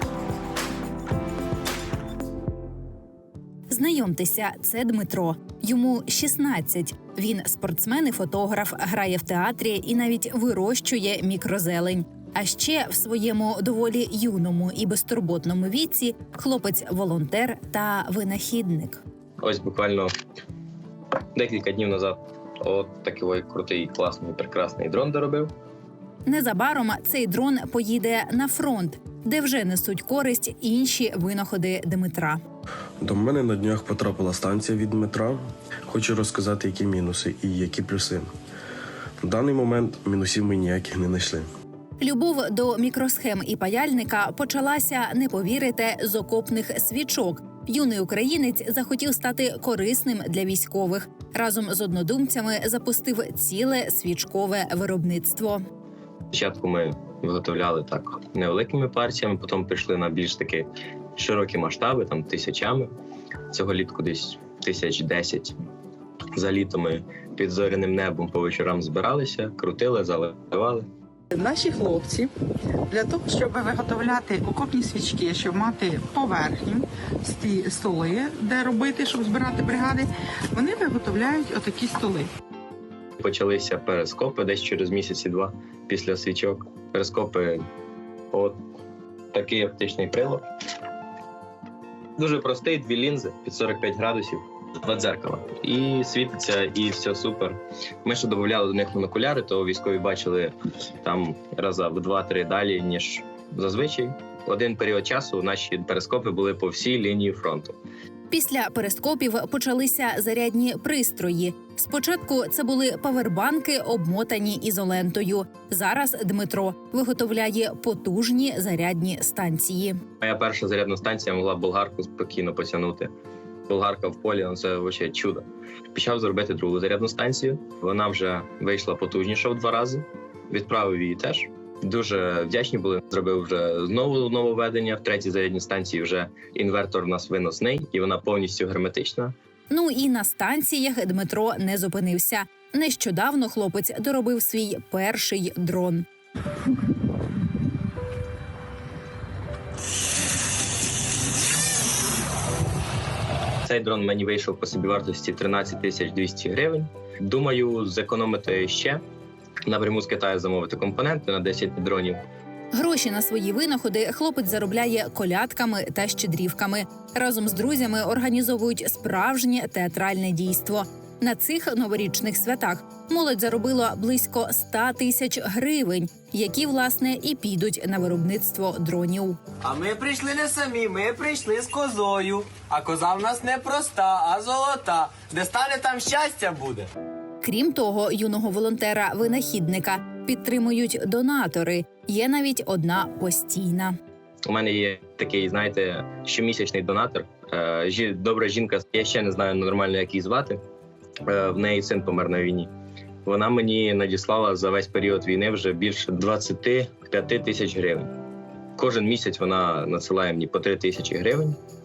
Знайомтеся, це Дмитро. Йому 16. Він спортсмен і фотограф, грає в театрі і навіть вирощує мікрозелень. А ще в своєму доволі юному і безтурботному віці хлопець волонтер та винахідник. Ось буквально декілька днів назад от такий крутий, класний, прекрасний дрон доробив. Незабаром цей дрон поїде на фронт, де вже несуть користь інші винаходи Дмитра. До мене на днях потрапила станція від Дмитра. Хочу розказати, які мінуси і які плюси. В даний момент мінусів ми ніяких не знайшли. Любов до мікросхем і паяльника почалася, не повірите, з окопних свічок. Юний українець захотів стати корисним для військових. Разом з однодумцями запустив ціле свічкове виробництво. Спочатку ми виготовляли так невеликими партіями, потім пішли на більш такі широкі масштаби, там тисячами. Цього літку десь тисяч десять. За літо ми під зоряним небом по вечорам збиралися, крутили, заливали. Наші хлопці для того, щоб виготовляти окопні свічки, щоб мати поверхню, столи, де робити, щоб збирати бригади, вони виготовляють отакі столи. Почалися перископи десь через місяці два після свічок. Перископи от такий оптичний прилад. Дуже простий, дві лінзи під 45 градусів, два дзеркала. І світиться, і все супер. Ми ще додавали до них монокуляри, то військові бачили там раза в два-три далі, ніж зазвичай. Один період часу наші перископи були по всій лінії фронту. Після перископів почалися зарядні пристрої. Спочатку це були павербанки, обмотані ізолентою. Зараз Дмитро виготовляє потужні зарядні станції. Моя перша зарядна станція могла болгарку спокійно потягнути. Болгарка в полі ну, це взагалі чудо. Почав зробити другу зарядну станцію. Вона вже вийшла потужніша в два рази. Відправив її теж. Дуже вдячні були. Зробив вже знову нововведення. В третій зарядній станції вже інвертор у нас виносний, і вона повністю герметична. Ну і на станціях Дмитро не зупинився. Нещодавно хлопець доробив свій перший дрон. Цей дрон мені вийшов по собівартості 13 тисяч 200 гривень. Думаю, зекономити ще напряму з Китаю замовити компоненти на 10 дронів. Гроші на свої винаходи хлопець заробляє колядками та щедрівками. Разом з друзями організовують справжнє театральне дійство. На цих новорічних святах молодь заробила близько 100 тисяч гривень, які власне і підуть на виробництво дронів. А ми прийшли не самі, ми прийшли з козою. А коза в нас не проста, а золота. Де стане там щастя буде. Крім того, юного волонтера-винахідника підтримують донатори. Є навіть одна постійна. У мене є такий, знаєте, щомісячний донатор. Е, Добра жінка, я ще не знаю нормально, як її звати. Е, В неї син помер на війні. Вона мені надіслала за весь період війни вже більше 25 тисяч гривень. Кожен місяць вона надсилає мені по 3 тисячі гривень.